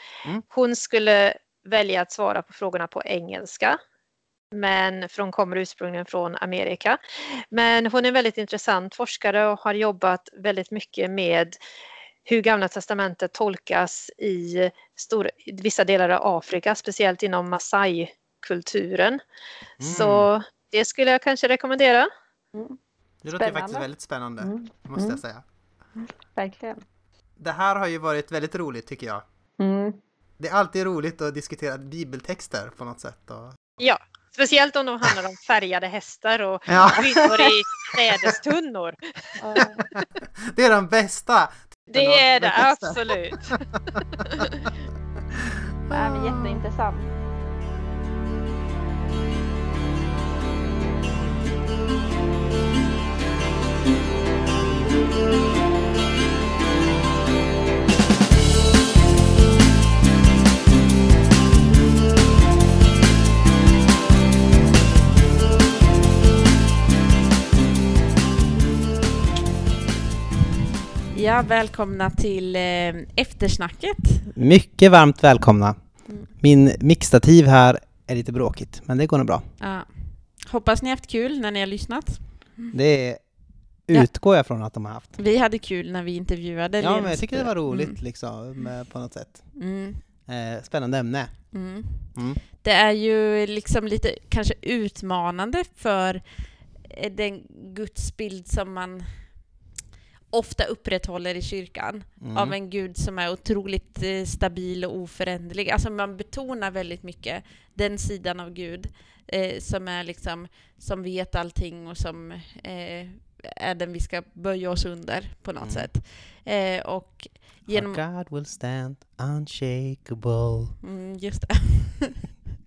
Mm. Hon skulle välja att svara på frågorna på engelska. Men för hon kommer ursprungligen från Amerika. Men hon är en väldigt intressant forskare och har jobbat väldigt mycket med hur Gamla Testamentet tolkas i stor, vissa delar av Afrika, speciellt inom Masai-kulturen. Mm. Så det skulle jag kanske rekommendera. Mm. Det låter faktiskt väldigt spännande, mm. måste jag mm. säga. Verkligen. Det här har ju varit väldigt roligt tycker jag. Mm. Det är alltid roligt att diskutera bibeltexter på något sätt. Och... Ja, speciellt om de handlar om färgade hästar och ja. kvinnor i sädestunnor. det är de bästa! Det är det, absolut. det är jätteintressant. Ja, välkomna till eh, eftersnacket. Mycket varmt välkomna. Mm. Min mixtativ här är lite bråkigt, men det går nog bra. Ja. Hoppas ni haft kul när ni har lyssnat. Det utgår jag från att de har haft. Vi hade kul när vi intervjuade Ja, men jag tycker det var roligt mm. liksom, på något sätt. Mm. Eh, spännande ämne. Mm. Det är ju liksom lite kanske utmanande för eh, den gudsbild som man ofta upprätthåller i kyrkan mm. av en gud som är otroligt eh, stabil och oföränderlig. Alltså man betonar väldigt mycket den sidan av Gud eh, som är liksom, som vet allting och som eh, är den vi ska böja oss under på något mm. sätt. Eh, och genom... Our God will stand unshakable. Mm, just det.